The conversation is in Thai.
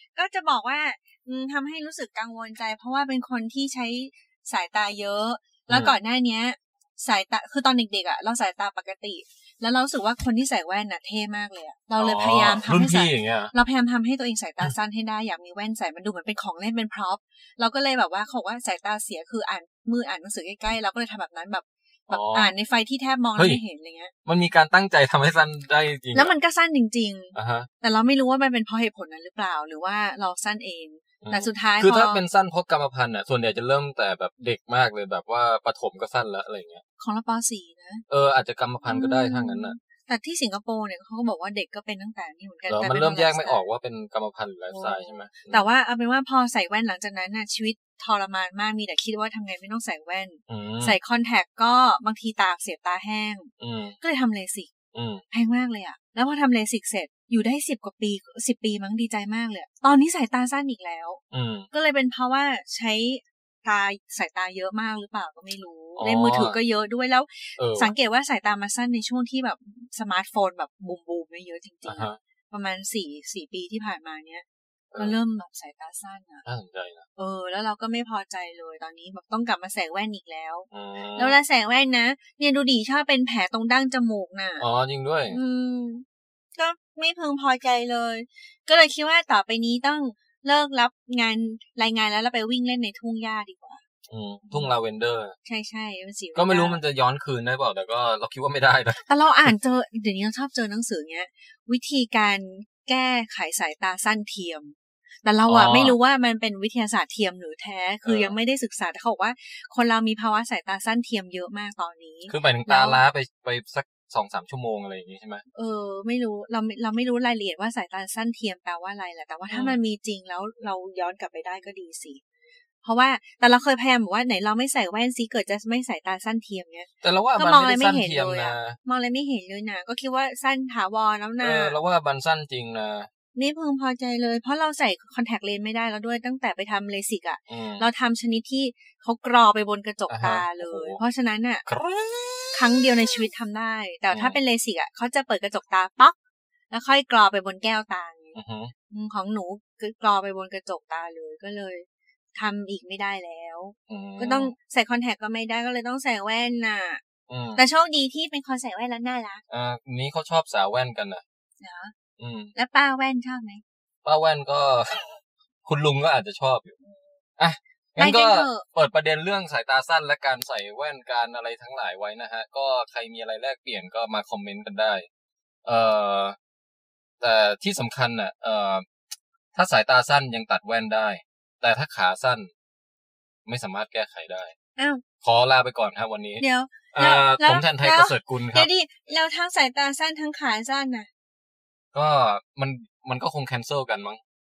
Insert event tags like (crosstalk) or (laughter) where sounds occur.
ก็จะบอกว่าอืมทำให้รู้สึกกังวลใจ เพราะว่าเป็นคนที่ใช้สายตาเยอะ แล้ว อืม ก่อนหน้าเนี้ย สายตาคือตอนเด็กๆอ่ะเราสายตาปกติ แล้วเรารู้สึกว่าคนที่ใส่แว่นน่ะเท่มากเลยอะเราเลยพยายาม อ๋อ ทำ รุ่ให้นพี่ สาย อย่างเงี้ยเหรอ เราพยายามทำให้ตัวเองสายตาสั้นให้ได้อยากมีแว่นใส่มันดูเหมือนเป็นของเล่นเป็นพร็อพเราก็เลยแบบว่าเขาบอกว่าสายตาเสียคืออ่านมืออ่านหนังสือใกล้ๆเราก็เลยทำแบบนั้นแบบแบบ อ๋ออ่ อ่านในไฟที่แทบมอง เฮ้ย ไม่เห็นอะไรเงี้ย มันมีการตั้งใจทำให้สั้นได้จริงเหรอ แล้วมันก็สั้นจริง อ่าฮะ ๆ แต่เราไม่รู้ว่ามันเป็นเพราะเหตุผลนั้นหรือเปล่า หรือว่าเราสั้นเอง อืม แต่สุดท้าย คือ พอ ถ้าเป็นสั้นเพราะกรรมพันธุ์อ่ะส่วนใหญ่จะเริ่มแต่แบบเด็กมากเลยแบบว่าปฐมก็สั้นแล้วอะไรเงี้ย ของเราปสี่นะ เอออาจจะกรรมพันธุ์ก็ได้ถ้างั้นน่ะ แต่ที่สิงคโปร์เนี่ยเขาก็บอกว่าเด็กก็เป็นตั้งแต่นี่เหมือนกัน เออ แต่ มัน ป็ เริ่มแยกคไม่นละ ออกว่าเป็นกรรมพันธุ์หรือไลฟ์สไตล์ใช่ไหม แต่ว่าเอาเป็นว่าพอใส่แว่นหลังจากนั้นน่ะชีวิตทรมานมากมีแต่คิดว่าทำไงไม่ต้องใส่แว่น อืม ใส่คอนแทคก็บางทีตาอักเสียบตาแห้ง อืม ก็เลยทำเลสิก อืม แพงมากเลยอะแล้วพอทำเลสิกเสร็จอยู่ได้สิบกว่าปีสิบปีมั้งดีใจมากเลยอะตอนนี้สายตาสั้นอีกแล้ว อืม ก็เลยเป็นเพราะว่าใช้ตาสายตาเยอะมากหรือเปล่าก็ไม่รู้ อ๋อ ในมือถือก็เยอะด้วยแล้ว เออ สังเกตว่าสายตามาสั้นในช่วงที่แบบสมาร์ทโฟนแบบบูมบูมๆเยอะๆจริ อ่าง ๆ ฮะ อะประมาณสี่สี่ปีที่ผ่านมาเนี้ย เอ ก็ อ เริ่มแบบสายตาสั้นอะ น่าสนใจนะ เออ แล้วเราก็ไม่พอใจเลยตอนนี้แบบต้องกลับมาใส่แว่นอีกแล้ว อืม แล้วเวลาใส่แว่นนะเนี่ยดูดีชอบเป็นแผลตรงดั้งจมูกน่ะ อ๋อจริงด้วย อืมก็ไม่พึงพอใจเลย ก็เลยคิดว่าต่อไปนี้ต้องเลิกรับงานรายงานแล้วเราไปวิ่งเล่นในทุ่งหญ้าดีกว่า อืมทุ่งลาเวนเดอร์ ใช่ใช่ๆเป็นสี ก็ไม่รู้มันจะย้อนคืนได้เปล่าแต่ก็เราคิดว่าไม่ได้ (laughs) นะ แต่เราอ่านเจอเดี๋ยวนี้เราชอบเจอหนังสือเงี้ย วิธีการแก้ไขสายตาสั้นเทียม แต่เราอะ อ๋อ ไม่รู้ว่ามันเป็นวิทยาศาสตร์เทียมหรือแท้ คือ เออ ยังไม่ได้ศึกษาแต่เขาบอกว่า คนเรามีภาวะสายตาสั้นเทียมเยอะมากตอนนี้ คือหมายถึงตาล้าไปไปสักสองสามชั่วโมงอะไรอย่างงี้ใช่ไหม เออ ไม่รู้เราไม่เราไม่รู้รายละเอียดว่าสายตาสั้นเทียมแปลว่าอะไรแหละแต่ว่าถ้า อืม มันมีจริงแล้วเราย้อนกลับไปได้ก็ดีสิเพราะว่าแต่เราเคยพยายามบอกว่าไหนเราไม่ใส่แว่นสิเกิดจะไม่สายตาสั้นเทียมเนี้ย แต่เราว่า ก็ มัน มอง ไม่อะไรได้สั้น ไม่เห็น เทียม เลยอะ นะ มองเลยไม่เห็นเลยนะก็คิดว่าสั้นถาวรแล้ว เอ นะ อเราว่ามันสั้นจริงนะ นี่พึงพอใจเลย เพราะเราใส่คอนแทคเลนส์ไม่ได้แล้วด้วยตั้งแต่ไปทำเลสิกอะ อืม เราทำชนิดที่เขากรอไปบนกระจก อ่าฮะ ตาเลย โอ้โห เพราะฉะนั้นอะ ครับ ครั้งเดียวในชีวิตทำได้ แต่ อืม ถ้าเป็นเลสิกอ่ะเขาจะเปิดกระจกตาป๊อกแล้วค่อยกรอไปบนแก้วตาไง อือหือ อืมของหนูคือกรอไปบนกระจกตาเลยก็เลยทำอีกไม่ได้แล้ว อืม ก็ต้องใส่คอนแทคก็ไม่ได้ก็เลยต้องใส่แว่นน่ะ อืม แต่โชคดีที่เป็นคนใส่แว่นแล้วน่ารัก อ่านี้เขาชอบสาวแว่นกันนะ เหรอ อืม แล้วป้าแว่นชอบไหม ป้าแว่นก็ (laughs) คุณลุงก็อาจจะชอบอยู่อ่ะ ไป งั้น กั ก็ นเถอะ เปิดประเด็นเรื่องสายตาสั้นและการใส่แว่นการอะไรทั้งหลายไว้นะฮะ ก็ใครมีอะไรแลกเปลี่ยนก็มาคอมเมนต์กันได้ เอ่อแต่ที่สำคัญน่ะ เอ่อ ถ้าสายตาสั้นยังตัดแว่นได้ แต่ถ้าขาสั้น ไม่สามารถแก้ไขได้ อ้าว ขอลาไปก่อนครับวันนี้ เดี๋ยว อ่า แล้ว ผมแทนไทย แล้ว ประเสริฐกุลค เดี๋ รั ยว บ ดิเราทั้งสายตาสั้นทั้งขาสั้นน่ะ ก็มันมันก็คงแคนเซิลกันมั้ง